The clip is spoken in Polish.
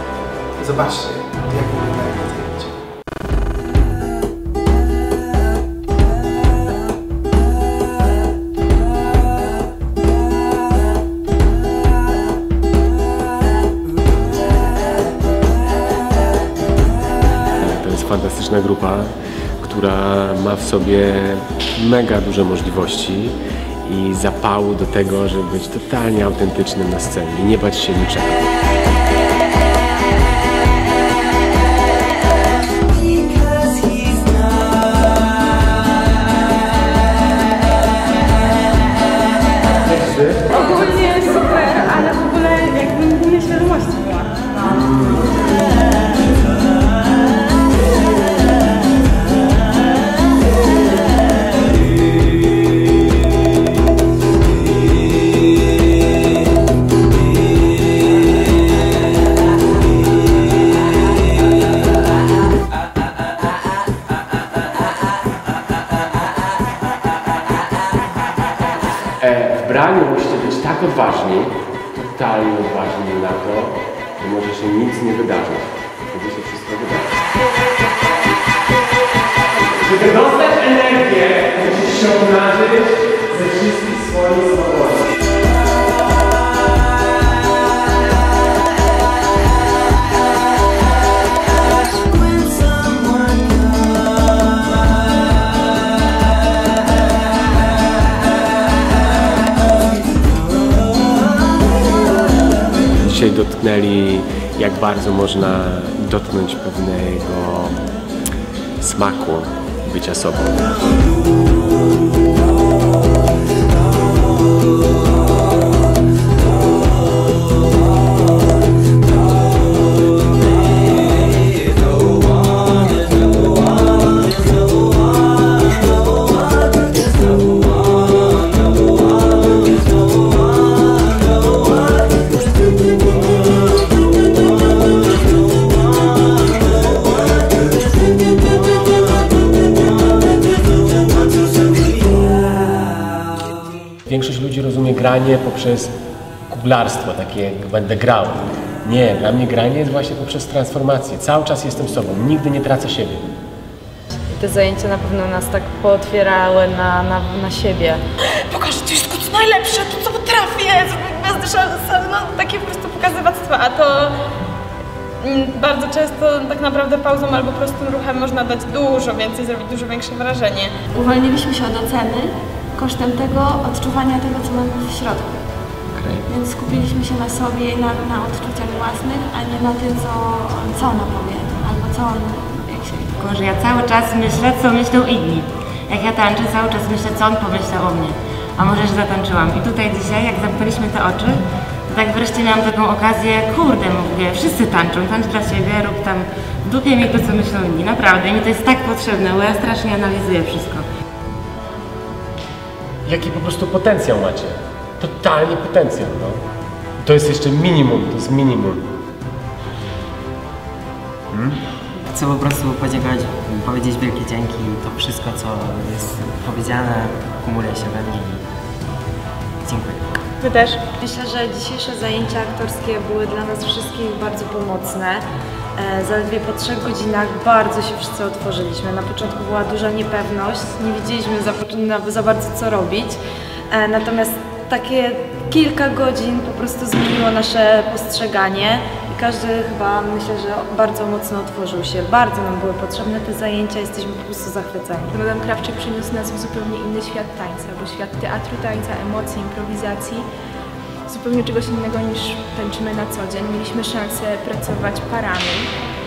Zobaczcie, jak fantastyczna grupa, która ma w sobie mega duże możliwości i zapału do tego, żeby być totalnie autentycznym na scenie i nie bać się niczego. Braniu musicie być tak odważni, totalnie odważni na to, że może się nic nie wydarzyć. Wtedy się wszystko wydarzy. Żeby dostać energię, musisz się obnażyć ze wszystkich Dzisiaj dotknęli, jak bardzo można dotknąć pewnego smaku bycia sobą. Granie poprzez kuglarstwo, takie jak będę grał. Nie, dla mnie granie jest właśnie poprzez transformację. Cały czas jestem sobą, nigdy nie tracę siebie. Te zajęcia na pewno nas tak pootwierały na, na, na siebie. Pokażę, to jest kuc najlepsze, to co potrafię, gwiazdy no takie po prostu pokazywactwa, a to mm, bardzo często tak naprawdę pauzą albo prostym ruchem można dać dużo więcej, zrobić dużo większe wrażenie. Uwolniliśmy się od oceny kosztem tego odczuwania tego, co mamy w środku. Więc skupiliśmy się na sobie i na, na odczuciach własnych, a nie na tym, co, co ona powie, albo co on, jak się... Tylko, że ja cały czas myślę, co myślą inni. Jak ja tańczę, cały czas myślę, co on pomyślał o mnie. A może, że zatańczyłam. I tutaj dzisiaj, jak zamknęliśmy te oczy, to tak wreszcie miałam taką okazję, kurde, mówię, wszyscy tańczą, tańcz dla siebie, rób tam dupie mi to, co myślą inni. Naprawdę, mi to jest tak potrzebne, bo ja strasznie analizuję wszystko. Jaki po prostu potencjał macie? Totalnie potencjał, no. To jest jeszcze minimum, to jest minimum. Chcę po prostu podziękować, powiedzieć wielkie dzięki. To wszystko, co jest powiedziane, kumuluje się we mnie i dziękuję. Wy też? Myślę, że dzisiejsze zajęcia aktorskie były dla nas wszystkich bardzo pomocne. E, Zaledwie po trzech godzinach bardzo się wszyscy otworzyliśmy. Na początku była duża niepewność, nie wiedzieliśmy za, za bardzo co robić. E, Natomiast takie kilka godzin po prostu zmieniło nasze postrzeganie i każdy chyba myślę, że bardzo mocno otworzył się. Bardzo nam były potrzebne te zajęcia, jesteśmy po prostu zachwyceni. Adam Krawczyk przyniósł nas w zupełnie inny świat tańca, bo świat teatru tańca, emocji, improwizacji, zupełnie czegoś innego niż tańczymy na co dzień. Mieliśmy szansę pracować parami,